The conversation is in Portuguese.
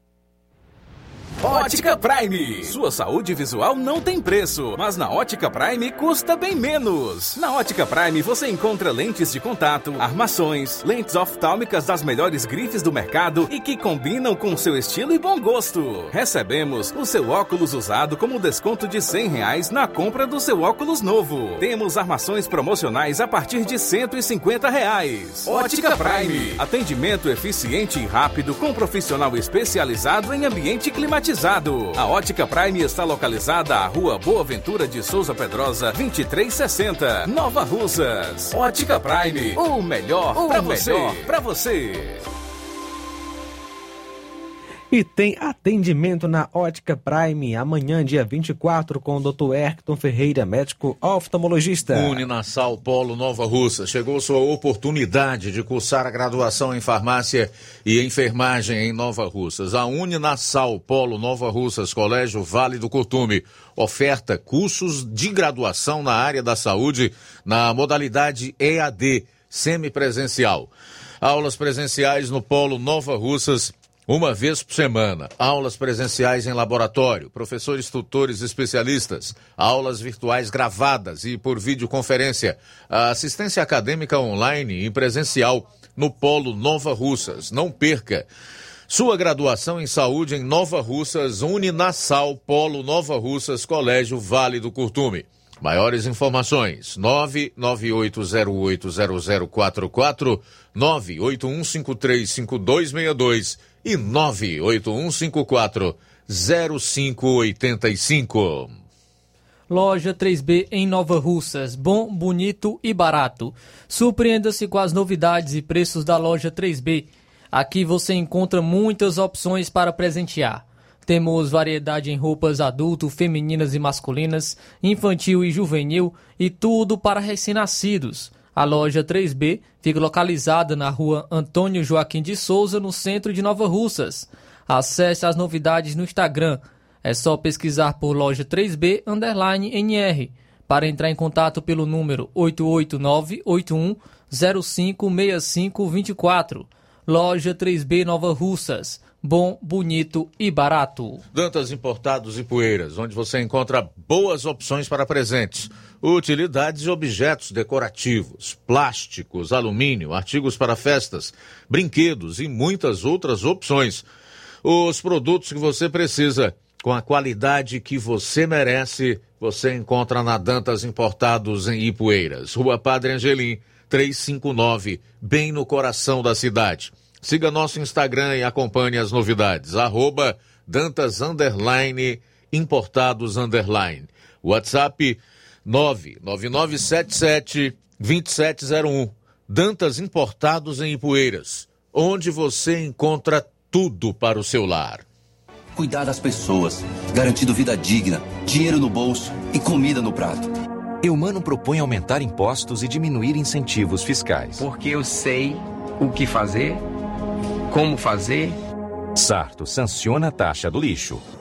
Ótica Prime. Sua saúde visual não tem preço, mas na Ótica Prime custa bem menos. Na Ótica Prime você encontra lentes de contato, armações, lentes oftálmicas das melhores grifes do mercado e que combinam com seu estilo e bom gosto. Recebemos o seu óculos usado como desconto de 100 reais na compra do seu óculos novo. Temos armações promocionais a partir de 150 reais. Ótica Prime. Atendimento eficiente e rápido com profissional especializado em ambiente climatizado. A Ótica Prime está localizada à Rua Boa Ventura de Souza Pedrosa, 2360, Nova Russas. Ótica Prime, o melhor para você. Pra você. E tem atendimento na Ótica Prime amanhã, dia 24, com o Dr. Erkton Ferreira, médico oftalmologista. Uninasal Polo Nova Russa. Chegou sua oportunidade de cursar a graduação em farmácia e enfermagem em Nova Russas. A Uninasal Polo Nova Russas, Colégio Vale do Curtume, oferta cursos de graduação na área da saúde na modalidade EAD, semipresencial. Aulas presenciais no Polo Nova Russas uma vez por semana, aulas presenciais em laboratório, professores tutores especialistas, aulas virtuais gravadas e por videoconferência, assistência acadêmica online e presencial no Polo Nova Russas. Não perca! Sua graduação em saúde em Nova Russas, Uninasal, Polo Nova Russas, Colégio Vale do Curtume. Maiores informações: 998080044, 981535262 e 98154 0585. Loja 3B em Nova Russas. Bom, bonito e barato. Surpreenda-se com as novidades e preços da loja 3B. Aqui você encontra muitas opções para presentear. Temos variedade em roupas adulto, femininas e masculinas, infantil e juvenil e tudo para recém-nascidos. A loja 3B fica localizada na rua Antônio Joaquim de Souza, no centro de Nova Russas. Acesse as novidades no Instagram. É só pesquisar por loja 3B underline NR para entrar em contato pelo número 88981 056524. Loja 3B Nova Russas. Bom, bonito e barato. Dantas Importados e Poeiras, onde você encontra boas opções para presentes, utilidades e objetos decorativos, plásticos, alumínio, artigos para festas, brinquedos e muitas outras opções. Os produtos que você precisa, com a qualidade que você merece, você encontra na Dantas Importados em Ipueiras, Rua Padre Angelim, 359, bem no coração da cidade. Siga nosso Instagram e acompanhe as novidades. Arroba Dantas Underline Importados Underline. WhatsApp 99977 2701. Dantas Importados em Ipueiras, onde você encontra tudo para o seu lar. Cuidar das pessoas, garantindo vida digna, dinheiro no bolso e comida no prato. Eumano propõe aumentar impostos e diminuir incentivos fiscais. Porque eu sei o que fazer, como fazer. Sarto sanciona a taxa do lixo.